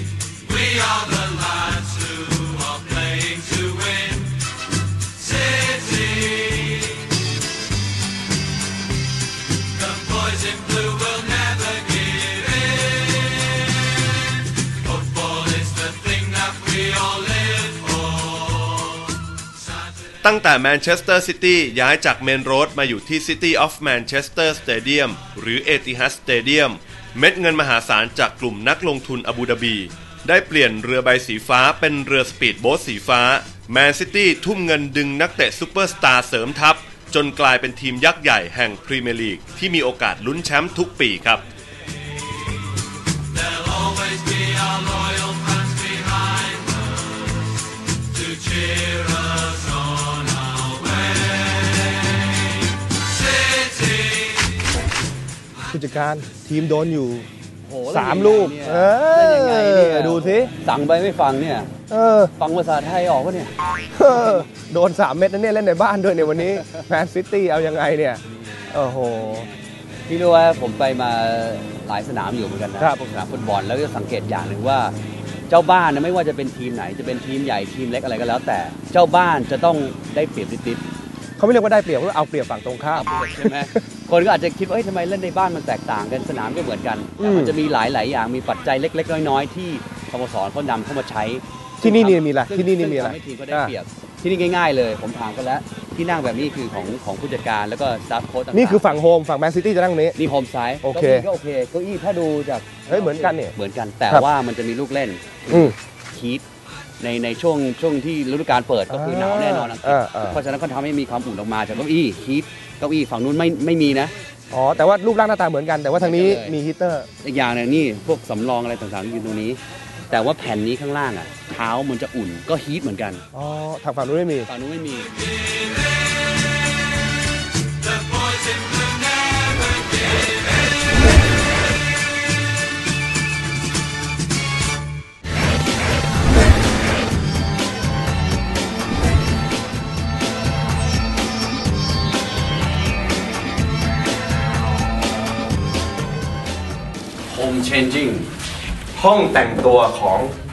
we are the ตั้งแต่แมนเชสเตอร์ซิตี้ย้ายจากเมนโรดมาอยู่ที่ City of Manchester Stadium หรือ Etihad Stadium เม็ดเงินมหาศาลจากกลุ่มนักลงทุนอาบูดาบี ได้เปลี่ยนเรือใบสีฟ้าเป็นเรือสปีดโบ๊ทสีฟ้าแมนซิตี้ทุ่มเงินดึงนักเตะซูเปอร์สตาร์เสริมทัพ จนกลายเป็นทีมยักษ์ใหญ่แห่งพรีเมียร์ลีกที่มีโอกาสลุ้นแชมป์ทุกปีครับ ผู้จัดการทีมโดนอยู่โหสามลูกเล่นยังไงเนี่ยเออเล่นยังไงเนี่ยดูสิสั่งไปไม่ฟังเนี่ย เออ ฟังภาษาไทยออกปะเนี่ย เออโดน 3 เม็ดนะเนี่ยเล่นในบ้านด้วยในยวันนี้ แมนซิตี้เอายังไงเนี่ย โอ้โห พี่รู้ว่าผมไปมาหลายสนามอยู่เหมือนกันนะครับ พวกสนามฟุตบอลแล้วก็สังเกตอย่างหนึ่งว่า เจ้าบ้านนะไม่ว่าจะเป็นทีมไหนจะเป็นทีมใหญ่ทีมเล็กอะไรก็แล้ว แต่เจ้าบ้านจะต้องได้เปรียบนิด เขาไม่เรียกว่าได้เปรียบเขาเรียกเอาเปรียบฝั่งตรงข้ามๆใช่ไหมคนก็อาจจะคิดว่าเอ้ยทำไมเล่นในบ้านมันแตกต่างกันสนามก็เหมือนกันแต่มันอืมจะมีหลาย ๆ อย่างมีปัจจัยเล็ก ๆ น้อย ๆ ที่สโมสรเขานำเข้ามาใช้ที่นี่นี่มีอะไรซึ่งที่นี่นี่มีอะไร ซึ่งทำให้ทีมก็ได้เปรียบที่นี่ง่าย ๆ เลย ผมถามกันแล้วที่นั่งแบบนี้คือของของผู้จัดการแล้วก็สตาฟโค้ชต่างๆ นี่คือฝั่งโฮมฝั่งแมนซิตี้จะนั่งตรงนี้ นี่โฮมไซด์โอเคก็โอเคเก้าอี้ถ้าดูจากเฮ้ยเหมือนกันเนี่ยเหมือนกันแต่ครับว่ามันจะมีลูกเล่นอืมฮีท ในในช่วงช่วงที่ฤดูกาลเปิดก็คือหนาวแน่นอนอังกฤษอ่าอ่าเพราะฉะนั้นก็ทำให้มีความอุ่นออกมาจากเก้าอี้ฮีทเก้าอี้ฝั่งนู้นไม่ไม่มีนะ อ๋อ แต่ว่ารูปร่างหน้าตาเหมือนกัน แต่ว่าทางนี้เหมือนกันเลยมีฮีตเตอร์ อีกอย่างหนึงนี่พวกสำรองอะไรต่างๆอยู่ตรงนี้ แต่ว่าแผ่นนี้ข้างล่างอะเท้ามันจะอุ่นก็ฮีทเหมือนกันอ๋อ ทางฝั่งนู้นไม่มี ฝั่งนู้นไม่มี โฮมเชนจิ้งห้องแต่งตัวของ